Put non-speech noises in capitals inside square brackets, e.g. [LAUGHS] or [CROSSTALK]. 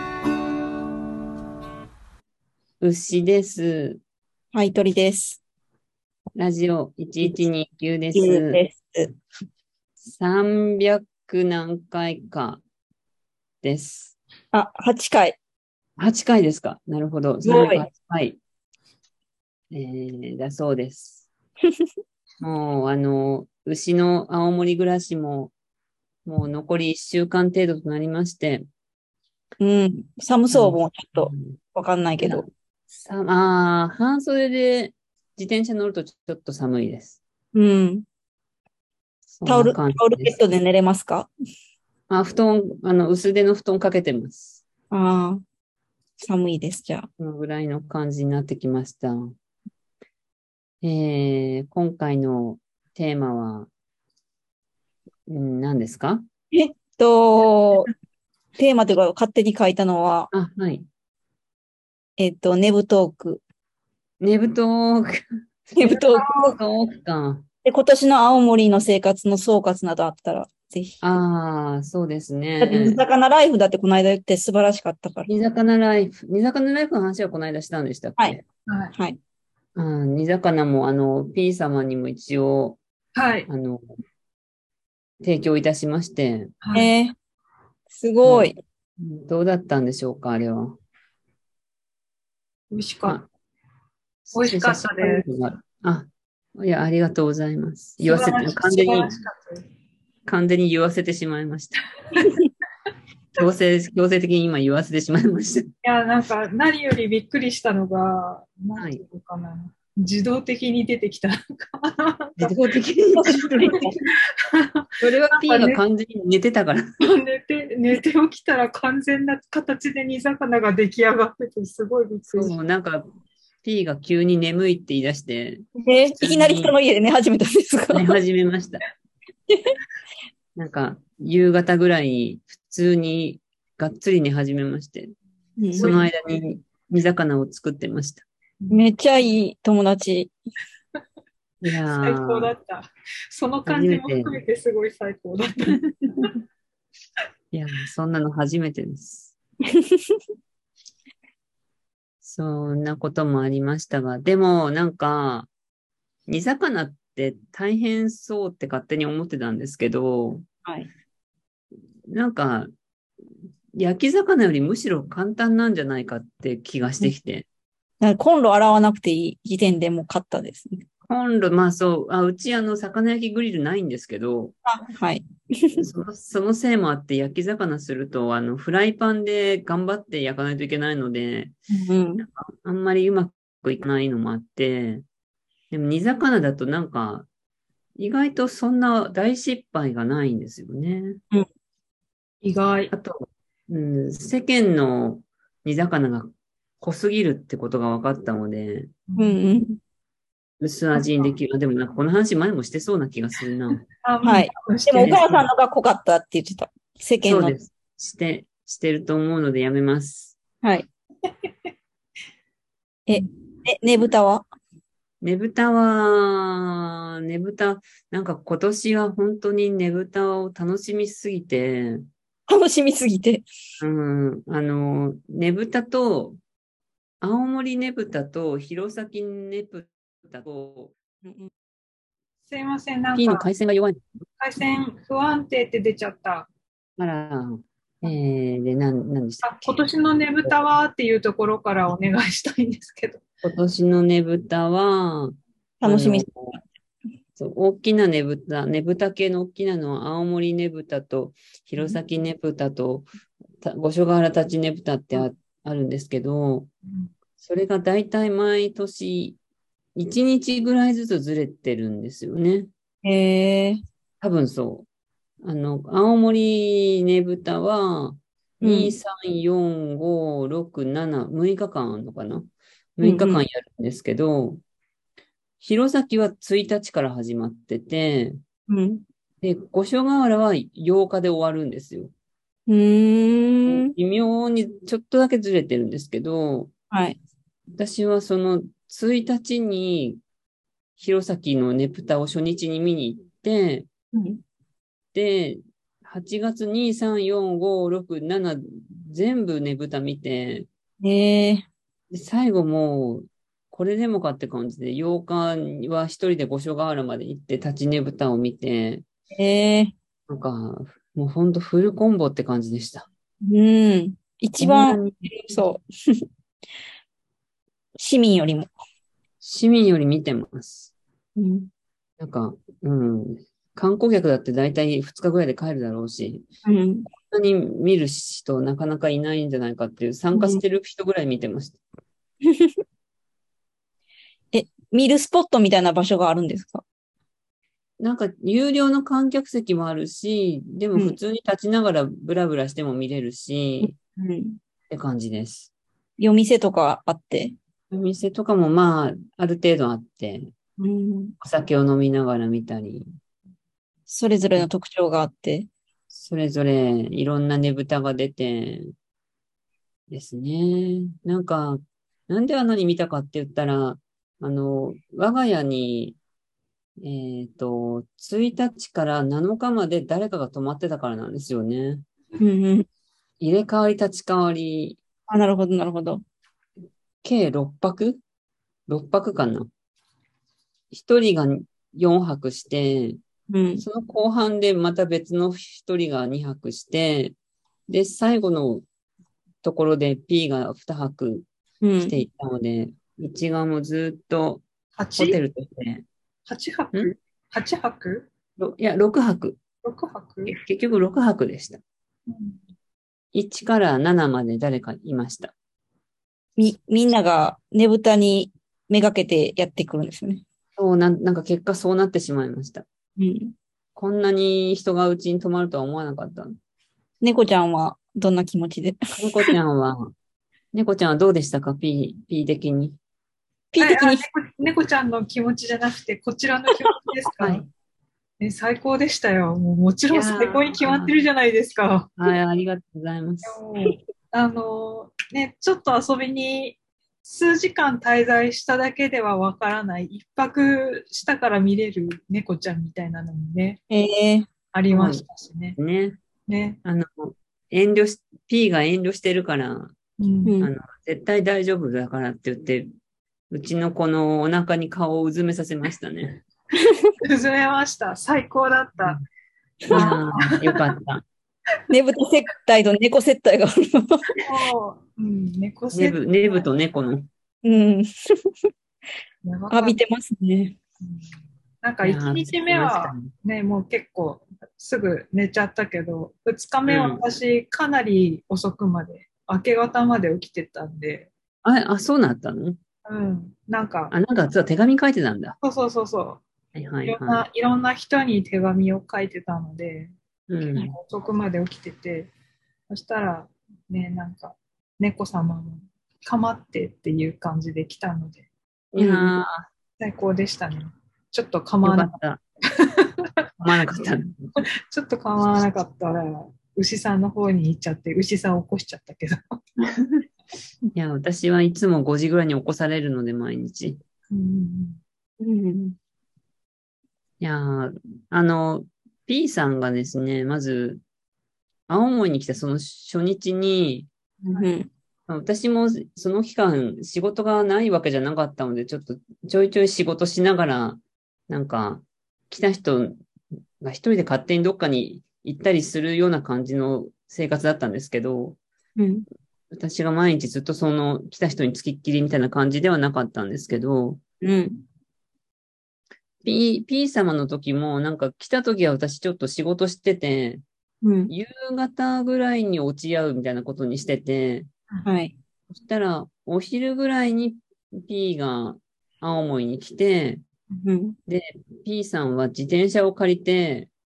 牛です。はい、鳥です。ラジオ1129で牛す。す。 300何回かです。あ、8回。 8回ですかなるほど。すごい308回。えー、だそ [LAUGHS] うです。もう、あの、牛の青森暮らしも、もう残り1週間程度となりまして。うん。寒そう、もうちょっと。うんわかんないけど。さあー、半袖で自転車乗るとちょっと寒いです。うん。そんなタオル、タ感じオルベでッすドで寝れますかあ、布団、あの、薄手の布団かけてます。ああ。寒いです、じゃあ。このぐらいの感じになってきました。えー、今回のテーマは、うん、何ですか [LAUGHS] と、テーマというか、勝手に書いたのは、あ、はい。えっと、ネブトーク。ねぶとーく、ネブトーク。トークか。で、今年の青森の生活の総括などあったら、ぜひ。ああ、そうですだって、ね煮。魚ライフだってこの間言って素晴らしかったから。煮魚ライフ。煮魚ライフの話はこの間したんでしたっけ、はいはい。うん、煮魚も、あの、P 様にも一応、はい。あの、提供いたしまして、ええー、すごい。どうだったんでしょうか、あれは。。美味しかった。美味しかったですあ、いや、ありがとうございます。言わせて、完全に素晴ら、しかったです完全に言わせてしまいま [LAUGHS] した。強制、強制的に今言わせてしまいました。いや、なんか、何よりびっくりしたのが、はないんていうのかな。自動的に出てきた。なんか自動的に。それは P が完全に寝てたから。寝て、寝て起きたら完全な形で煮魚が出来上がってて、すごいびっくりしそう、なんか、P が急に眠いって言い出して、えいきなり人の家で寝始めたんです [LAUGHS] か寝始めま [LAUGHS] した。なんか、夕方ぐらいに普通にがっつり寝始めまして、うんその間に煮魚を作ってました。めっちゃいい友達。いやた。ー最高だった。その感じも含めてすごい最高だった。いや、そんなの初めて [LAUGHS] です。そんなこともありましたが、でもなんか、煮魚って大変そうって勝手に思ってたんですけど、はい。なんか、焼き魚よりむしろ簡単なんじゃないかって気がしてきて。なんかコンロ洗わなくていい時点でもう買ったですね。今度、まあそう、あうちあの、魚焼きグリルないんですけど、あ、はい。そのそのせいもあって、焼き魚すると、あの、フライパンで頑張って焼かないといけないので、うん。あんまりうまくいかないのもあって、でも煮魚だとなんか、意外とそんな大失敗がないんですよね。意外。あと、うん、世間の煮魚が濃すぎるってことが分かったので、うんうん。薄味にできる。あでもなんかこの話前もしてそうな気がするな。あはい。もうしでてもるお母さんのが濃かったって言ってた。世そ間うの。です。して、してると思うのでやめます。はい。 [LAUGHS] え、ね、ねぶたはねぶたは、ねぶた、なんか今年は本当にねぶたを楽しみすぎて、楽しみすぎて。うん、あの、ねぶたと、青森ねぶたと、弘前ねぶたと、すいません、な P んのか、回線が弱い回線不安定って出ちゃった。から、えー、で、なん、なんでしたっあけ今年のねぶたはっていうところからお願いしたいんですけど。今年のねぶたは、楽しみ。あのそう大きなねぶた、ねぶた系の大きなのは青森ねぶたと弘前ねぶたとた五所川原立ちねぶたってああるんですけど、それが大体毎年1日ぐらいずつずれてるんですよね。へえ。多分そう。あの、青森ねぶたは、うん2、3、4、5、6、7、6日間あるのかな ?6 日間やるんですけど、弘前は1日から始まってて、うん。で、五所川原は8日で終わるんですよ。うーん。微妙にちょっとだけずれてるんですけど、はい。私はその1日に弘前のねぷたを初日に見に行って、うんで、 8月2、3、4、5、6、7、全部ねぶた見て、ええで最後もう、これでもかって感じで、8日は一人で五所川原まで行って、立ちねぶたを見て、ええなんか、もうほんとフルコンボって感じでした。うん。一こん番、なにそう。市民よりも。市民より見てます。うん。なんか、うん。観光客だって大体2日ぐらいで帰るだろうし、うん。そんなに見る人なかなかいないんじゃないかっていう、参加してる人ぐらい見てました。見るスポットみたいな場所があるんですかなんか、有料の観客席もあるし、でも普通に立ちながらブラブラしても見れるし、うん。って感じです。夜店とかあって。お店とかもまあ、ある程度あって、うん。お酒を飲みながら見たり、それぞれの特徴があって。それぞれいろんなねぶたが出て、ですね。なんか、なんであんなに見たかって言ったら、あの、我が家に、えっ、と、1日から7日まで誰かが泊まってたからなんですよね。うんうん。入れ替わり立ち替わり、あ、なるほど、なるほど。計6泊 ?6 泊かな。1人が4泊して、うん。その後半でまた別の一人が2泊して、で、最後のところで P が2泊うしていたので、うちがもうずっとホテ 8? ルとして、 8泊 ?8 泊ろいや、6泊。 ?6 泊け結局6泊でした。1から7まで誰かいました。み、みんながねぶたにめがけてやってくるんですよね。そうなん、なんか結果そうなってしまいました。うん。こんなに人がうちに泊まるとは思わなかった。猫ちゃんはどんな気持ちで猫ちゃんは、猫ちゃんはどうでしたか ?P、P 的に。 ?P 的ああに。猫猫ちゃんの気持ちじゃなくて、こちらの気持ちですか、はいね、最高でしたよ。もうもちろんいやー最高に決まってるじゃないですか。はい、ありがとうございます。でもあのーね、ちょっと遊びに数時間滞在しただけではわからない、一泊したから見れる猫ちゃんみたいなのもね、ええありましたしね。ね。ね。あの、遠慮し、P が遠慮してるから、うんう [LAUGHS] あんの。絶対大丈夫だからって言って、うちの子のお腹に顔をうずめさせましたね。崩れました。最高だった。いやー、よかった。ねぶた接待と猫接待がある。 [LAUGHS] も [LAUGHS] う、うん、猫背ネ [LAUGHS] ブ、ネブと猫の。うん。やばかった浴びてますね。なんか1日目はね、もう結構すぐ寝ちゃったけど、2日目は私かなり遅くまで、明け方まで起きてたんで、あれ、あ、そうなったのうん、なんか、あ、なんか実は手紙書いてたんだ。そうそうそうそ、はいうはいいろんはな、いろんな人に手紙を書いてたので、い。うん。遅くまで起きてて、そしたら、ね、なんか、猫様も、かまってっていう感じで来たので、いやー、最高でしたね。ちょっと構よわかなかっ。った思わなかった。た。ちょっと構わなかったら、牛さんの方に行っちゃって、牛さんを起こしちゃったけど。いや、私はいつも5時ぐらいに起こされるので、毎日。うんうん。いやー、あの、P さんがですね、まず、青森に来たその初日に、うん。私もその期間仕事がないわけじゃなかったので、ちょっとちょいちょい仕事しながら、なんか、来た人が一人で勝手にどっかに行ったりするような感じの生活だったんですけど、うん。私が毎日ずっとその来た人につきっきりみたいな感じではなかったんですけど、うん。 P, P 様の時もなんか来た時は私ちょっと仕事してて、うん。夕方ぐらいに落ち合うみたいなことにしてて、はい。そしたら、お昼ぐらいに P が青森に来て、うん。 P さんは自転車を借りて、